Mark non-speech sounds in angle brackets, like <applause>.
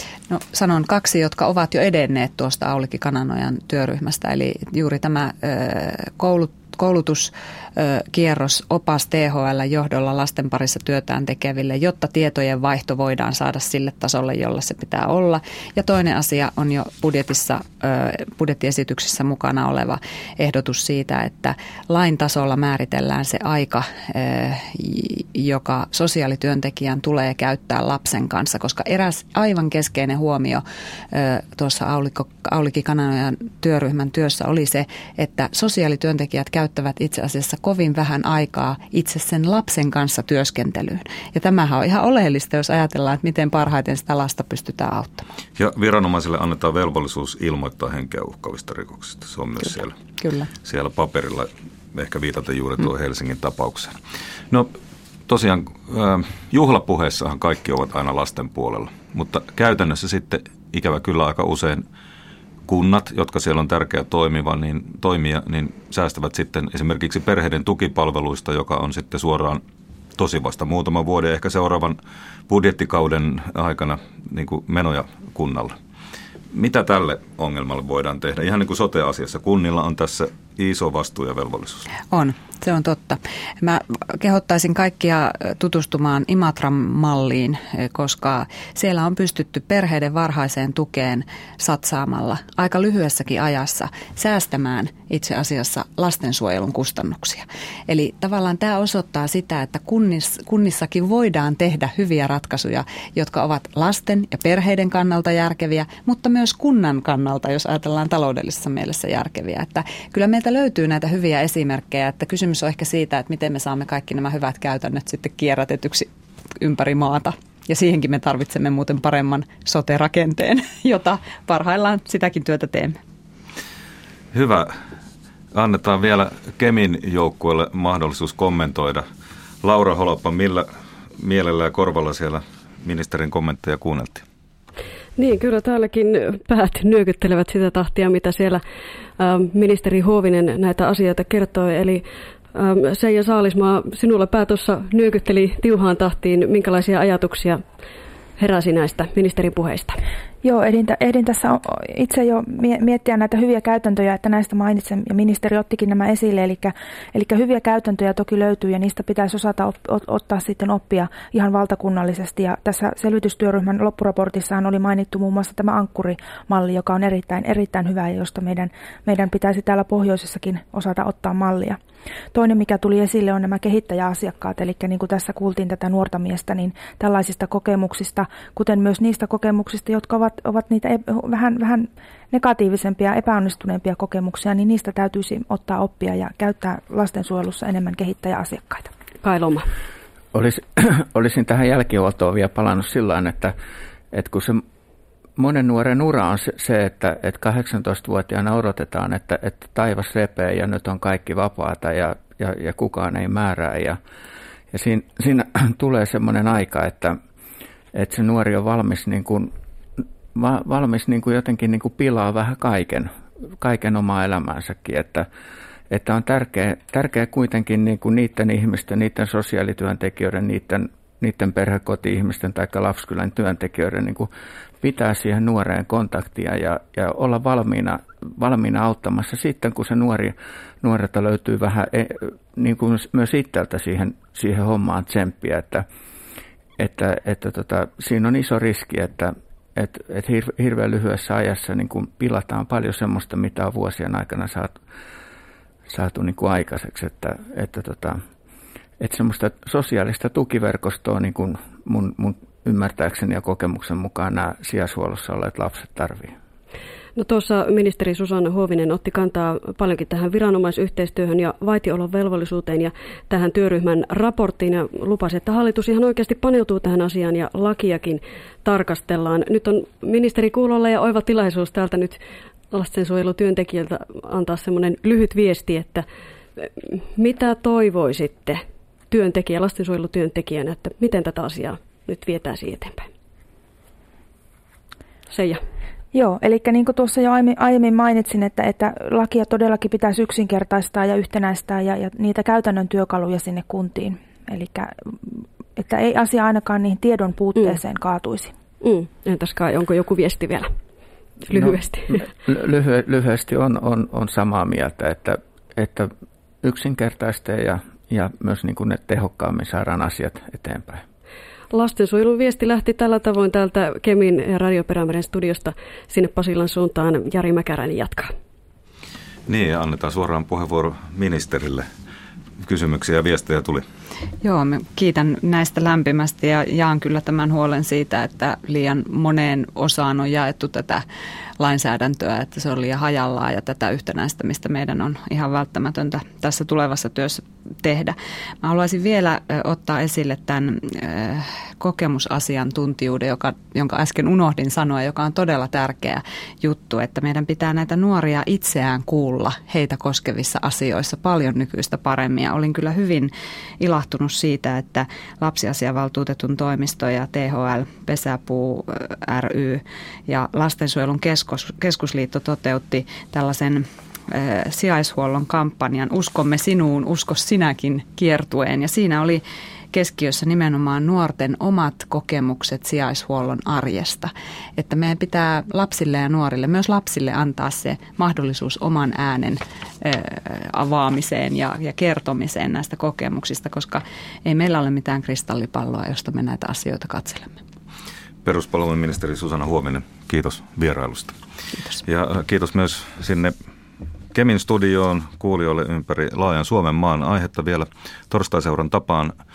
No sanon kaksi, jotka ovat jo edenneet tuosta Aulikki Kananojan työryhmästä. Eli juuri tämä koulut, koulutus kierros opas THL johdolla lasten parissa työtään tekeville, jotta tietojen vaihto voidaan saada sille tasolle, jolla se pitää olla. Ja toinen asia on jo budjetissa, budjettiesityksessä mukana oleva ehdotus siitä, että lain tasolla määritellään se aika, joka sosiaalityöntekijän tulee käyttää lapsen kanssa, koska eräs aivan keskeinen huomio tuossa Aulikko, Aulikki Kananojan työryhmän työssä oli se, että sosiaalityöntekijät käyttävät itse asiassa kovin vähän aikaa itse sen lapsen kanssa työskentelyyn. Ja tämähän on ihan oleellista, jos ajatellaan, että miten parhaiten sitä lasta pystytään auttamaan. Ja viranomaisille annetaan velvollisuus ilmoittaa henkeä uhkaavista rikoksista. Se on myös Kyllä. Siellä, Kyllä. siellä paperilla, ehkä viitata juuri tuo mm. Helsingin tapaukseen. No tosiaan juhlapuheissahan kaikki ovat aina lasten puolella, mutta käytännössä sitten ikävä kyllä aika usein – kunnat, jotka siellä on tärkeä toimiva, niin, toimia, niin säästävät sitten esimerkiksi perheiden tukipalveluista, joka on sitten suoraan tosi vasta muutaman vuoden, ehkä seuraavan budjettikauden aikana niin kuin menoja kunnalla. Mitä tälle ongelmalle voidaan tehdä? Ihan niin kuin sote-asiassa, kunnilla on tässä iso vastuu ja velvollisuus. On. Se on totta. Mä kehottaisin kaikkia tutustumaan Imatran malliin, koska siellä on pystytty perheiden varhaiseen tukeen satsaamalla aika lyhyessäkin ajassa säästämään itse asiassa lastensuojelun kustannuksia. Eli tavallaan tämä osoittaa sitä, että kunnis, kunnissakin voidaan tehdä hyviä ratkaisuja, jotka ovat lasten ja perheiden kannalta järkeviä, mutta myös kunnan kannalta, jos ajatellaan taloudellisessa mielessä järkeviä. Että kyllä meiltä löytyy näitä hyviä esimerkkejä, että kysymys on ehkä siitä, että miten me saamme kaikki nämä hyvät käytännöt sitten kierrätetyksi ympäri maata. Ja siihenkin me tarvitsemme muuten paremman sote-rakenteen, jota parhaillaan sitäkin työtä teemme. Hyvä. Annetaan vielä Kemin joukkueelle mahdollisuus kommentoida. Laura Holoppa, millä mielellä ja korvalla siellä ministerin kommentteja kuunneltiin? Niin, kyllä täälläkin päät nyökyttelevät sitä tahtia, mitä siellä ministeri Huovinen näitä asioita kertoi. Eli Seija Saalismaa, sinulla pää tuossa nyökytteli tiuhaan tahtiin. Minkälaisia ajatuksia heräsi näistä ministerin puheista? Joo, ehdin, ehdin tässä itse jo miettiä näitä hyviä käytäntöjä, että näistä mainitsen, ja ministeri ottikin nämä esille, eli, eli hyviä käytäntöjä toki löytyy, ja niistä pitäisi osata op, ot, ottaa sitten oppia ihan valtakunnallisesti, ja tässä selvitystyöryhmän loppuraportissaan oli mainittu muun muassa tämä ankkurimalli, joka on erittäin, erittäin hyvä, ja josta meidän, meidän pitäisi täällä pohjoisessakin osata ottaa mallia. Toinen, mikä tuli esille, on nämä kehittäjäasiakkaat, eli niin kuin tässä kuultiin tätä nuorta miestä, niin tällaisista kokemuksista, kuten myös niistä kokemuksista, jotka ovat, ovat niitä vähän, vähän negatiivisempia, epäonnistuneempia kokemuksia, niin niistä täytyisi ottaa oppia ja käyttää lastensuojelussa enemmän kehittäjäasiakkaita. Kailoma. Olis, <clears throat> olisin tähän jälkihuoltoon vielä palannut sillä että, että kun se monen nuoren ura on se, että, että 18-vuotiaana odotetaan, että, että taivas repee ja nyt on kaikki vapaata ja, ja, ja kukaan ei määrää. Ja, ja siinä, siinä <clears throat> tulee semmoinen aika, että, että se nuori on valmis, niin kuin, valmis niin kuin jotenkin niin kuin pilaa vähän kaiken, kaiken omaa elämänsäkin. Että, että on tärkeä, tärkeä kuitenkin niin kuin niiden ihmisten, niiden sosiaalityöntekijöiden, niiden, niiden perhekoti-ihmisten tai lapsikylän työntekijöiden niin kuin pitää siihen nuoreen kontaktia ja, ja olla valmiina, valmiina auttamassa sitten, kun se nuori, nuorelta löytyy vähän e, niin kuin myös itseltä siihen, siihen hommaan tsemppiä, että, että, että tota, siinä on iso riski, että, että, että hirveän lyhyessä ajassa niin kuin pilataan paljon semmoista, mitä on vuosien aikana saatu, saatu niin kuin aikaiseksi, että, että, tota, että semmoista sosiaalista tukiverkostoa niin kuin mun, mun ymmärtääkseni ja kokemuksen mukaan nämä sijaishuollossa olleet lapset tarvii. No tuossa ministeri Susanna Huovinen otti kantaa paljonkin tähän viranomaisyhteistyöhön ja vaitiolon velvollisuuteen ja tähän työryhmän raporttiin ja lupasi, että hallitus ihan oikeasti paneutuu tähän asiaan ja lakiakin tarkastellaan. Nyt on ministeri kuulolla ja oiva tilaisuus täältä nyt lastensuojelutyöntekijältä antaa semmoinen lyhyt viesti, että mitä toivoisitte työntekijä, lastensuojelutyöntekijänä, että miten tätä asiaa nyt vietäisiin eteenpäin. Seija. Joo, eli niin kuin tuossa jo aiemmin mainitsin, että, että lakia todellakin pitäisi yksinkertaistaa ja yhtenäistää ja, ja niitä käytännön työkaluja sinne kuntiin. Eli että ei asia ainakaan niihin tiedon puutteeseen mm. kaatuisi. Mm. Entäs kai, onko joku viesti vielä? Lyhyesti. No, lyhy- lyhyesti on, on, on samaa mieltä, että, että yksinkertaista ja, ja myös niin kuin ne tehokkaammin saadaan asiat eteenpäin. Lastensuojelun viesti lähti tällä tavoin täältä Kemin ja Radioperämeren studiosta sinne Pasilan suuntaan. Jari Mäkäräinen jatkaa. Niin, ja annetaan suoraan puheenvuoro ministerille. Kysymyksiä ja viestejä tuli. Joo, mä kiitän näistä lämpimästi ja jaan kyllä tämän huolen siitä, että liian moneen osaan on jaettu tätä lainsäädäntöä, että se on liian hajallaan ja tätä yhtenäistämistä meidän on ihan välttämätöntä tässä tulevassa työssä tehdä. Mä haluaisin vielä ottaa esille tämän kokemusasiantuntijuuden, joka, jonka äsken unohdin sanoa, joka on todella tärkeä juttu, että meidän pitää näitä nuoria itseään kuulla heitä koskevissa asioissa paljon nykyistä paremmin. Ja olin kyllä hyvin ilahtunut siitä, että lapsiasiavaltuutetun toimisto ja THL, Pesäpuu ry ja Lastensuojelun keskus, keskusliitto toteutti tällaisen sijaishuollon kampanjan Uskomme sinuun, usko sinäkin kiertueen. Ja siinä oli keskiössä nimenomaan nuorten omat kokemukset sijaishuollon arjesta. Että meidän pitää lapsille ja nuorille, myös lapsille antaa se mahdollisuus oman äänen avaamiseen ja, ja kertomiseen näistä kokemuksista, koska ei meillä ole mitään kristallipalloa, josta me näitä asioita katselemme. Peruspalvelun ministeri Susanna Huominen, kiitos vierailusta. Kiitos. Ja kiitos myös sinne Kemin studioon kuulijoille ympäri laajan Suomen maan aihetta vielä torstaiseuran tapaan.